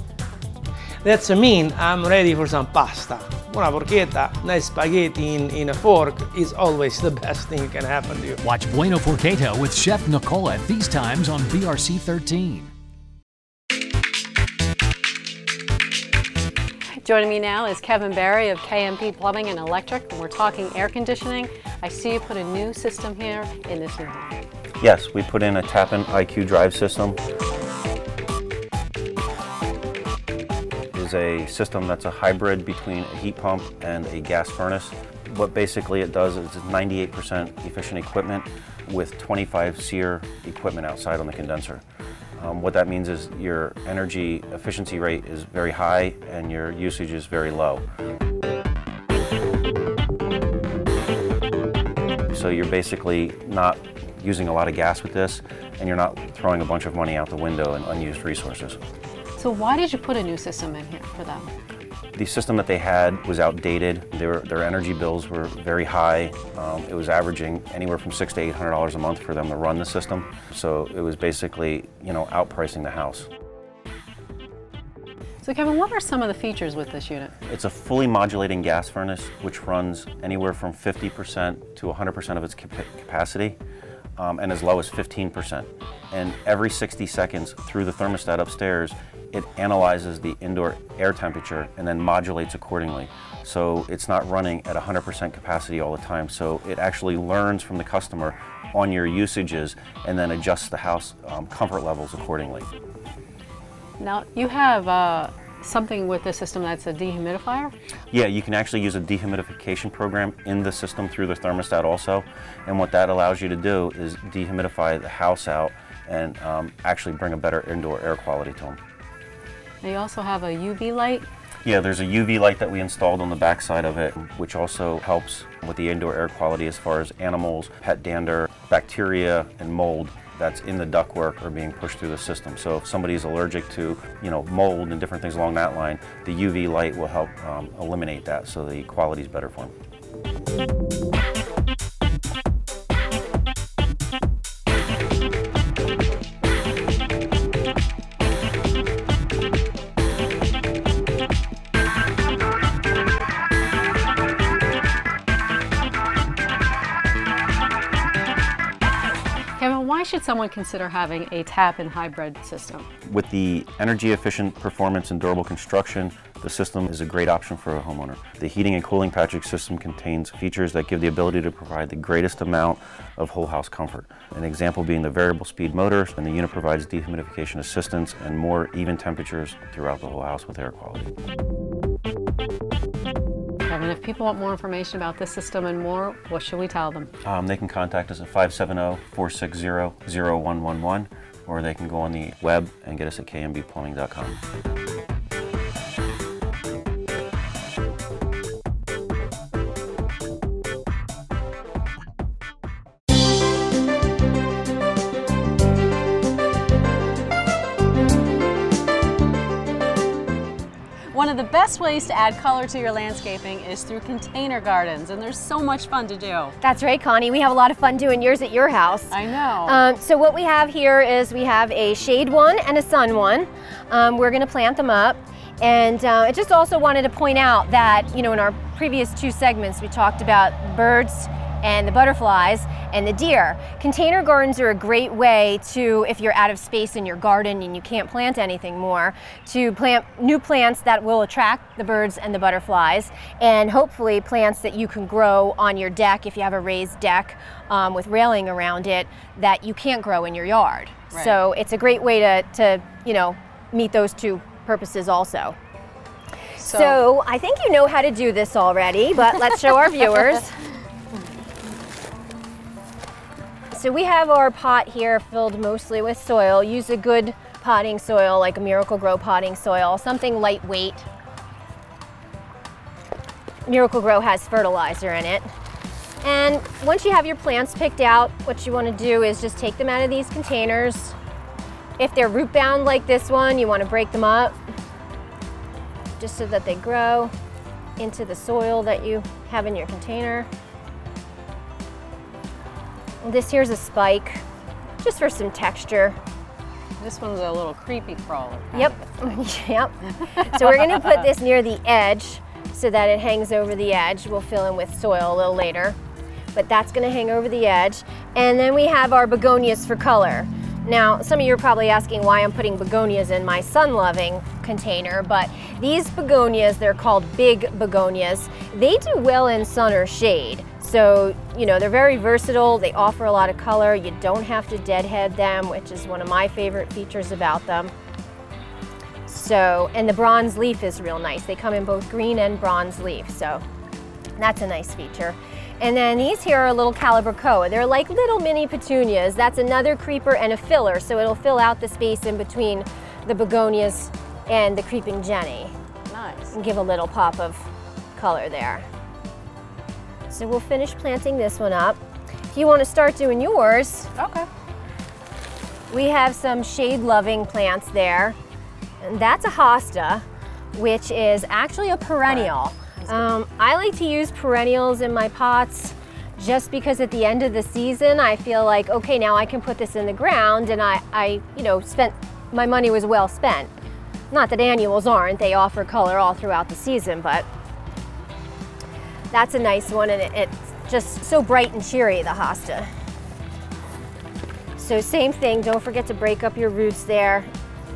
That's a mean I'm ready for some pasta. Buona forchetta, nice spaghetti in, in a fork is always the best thing that can happen to you. Watch Buona Forchetta with Chef Nicola at these times on BRC 13. Joining me now is Kevin Barry of KMB Plumbing and Electric, and we're talking air conditioning. I see you put a new system here in this new home. Yes, we put in a Tappan IQ drive system. A system that's a hybrid between a heat pump and a gas furnace. What basically it does is it's 98% efficient equipment with 25 SEER equipment outside on the condenser. Um, what that means is your energy efficiency rate is very high and your usage is very low. So you're basically not using a lot of gas with this and you're not throwing a bunch of money out the window and unused resources. So why did you put a new system in here for them? The system that they had was outdated. Their, their energy bills were very high. Um, it was averaging anywhere from six to eight hundred dollars a month for them to run the system. So it was basically, you know, outpricing the house. So Kevin, what are some of the features with this unit? It's a fully modulating gas furnace which runs anywhere from 50% to 100% of its cap capacity um, and as low as 15%. And every 60 seconds through the thermostat upstairs, it analyzes the indoor air temperature and then modulates accordingly. So it's not running at 100% capacity all the time. So it actually learns from the customer on your usages and then adjusts the house um, comfort levels accordingly. Now, you have uh, something with the system that's a dehumidifier? Yeah, you can actually use a dehumidification program in the system through the thermostat also. And what that allows you to do is dehumidify the house out and um, actually bring a better indoor air quality to them. You also have a UV light. Yeah, there's a UV light that we installed on the back side of it, which also helps with the indoor air quality as far as animals, pet dander, bacteria, and mold that's in the ductwork are being pushed through the system. So if somebody's allergic to, you know, mold and different things along that line, the UV light will help um, eliminate that so the quality is better for them. Why should someone consider having a Tappan hybrid system? With the energy efficient performance and durable construction, the system is a great option for a homeowner. The heating and cooling package system contains features that give the ability to provide the greatest amount of whole house comfort. An example being the variable speed motor, and the unit provides dehumidification assistance and more even temperatures throughout the whole house with air quality. If people want more information about this system and more, what should we tell them? Um, they can contact us at 570-460-0111 or they can go on the web and get us at kmbplumbing.com. One of the best ways to add color to your landscaping is through container gardens, and there's so much fun to do. That's right, Connie. We have a lot of fun doing yours at your house. I know. Um, so what we have here is we have a shade one and a sun one. Um, we're gonna plant them up. And uh, I just also wanted to point out that, you know, in our previous two segments, we talked about birds and the butterflies and the deer. Container gardens are a great way to, if you're out of space in your garden and you can't plant anything more, to plant new plants that will attract the birds and the butterflies and hopefully plants that you can grow on your deck if you have a raised deck um, with railing around it that you can't grow in your yard. Right. So it's a great way to, to, you know, meet those two purposes also. So- so I think you know how to do this already, but let's show our viewers. So we have our pot here filled mostly with soil. Use a good potting soil like a Miracle-Gro potting soil, something lightweight. Miracle-Gro has fertilizer in it. And once you have your plants picked out, what you want to do is just take them out of these containers. If they're root bound like this one, you want to break them up just so that they grow into the soil that you have in your container. This here's a spike, just for some texture. this one's a little creepy crawler. Yep, yep. So we're gonna put this near the edge so that it hangs over the edge. We'll fill in with soil a little later, but that's gonna hang over the edge. And then we have our begonias for color. Now, some of you are probably asking why I'm putting begonias in my sun-loving container, but these begonias, they're called big begonias. They do well in sun or shade. So, you know, they're very versatile. They offer a lot of color. You don't have to deadhead them, which is one of my favorite features about them. So, and the bronze leaf is real nice. They come in both green and bronze leaf, so that's a nice feature. And then these here are a little calibrachoa. They're like little mini petunias. That's another creeper and a filler, so it'll fill out the space in between the begonias and the creeping jenny Nice. and give a little pop of color there. So we'll finish planting this one up. If you want to start doing yours, Okay. we have some shade-loving plants there. And that's a hosta, which is actually a perennial. Um, I like to use perennials in my pots just because at the end of the season, I feel like, okay, now I can put this in the ground and I, I you know, spent, my money was well spent. Not that annuals aren't, they offer color all throughout the season, but that's a nice one and it, it's just so bright and cheery, the hosta. So same thing, don't forget to break up your roots there.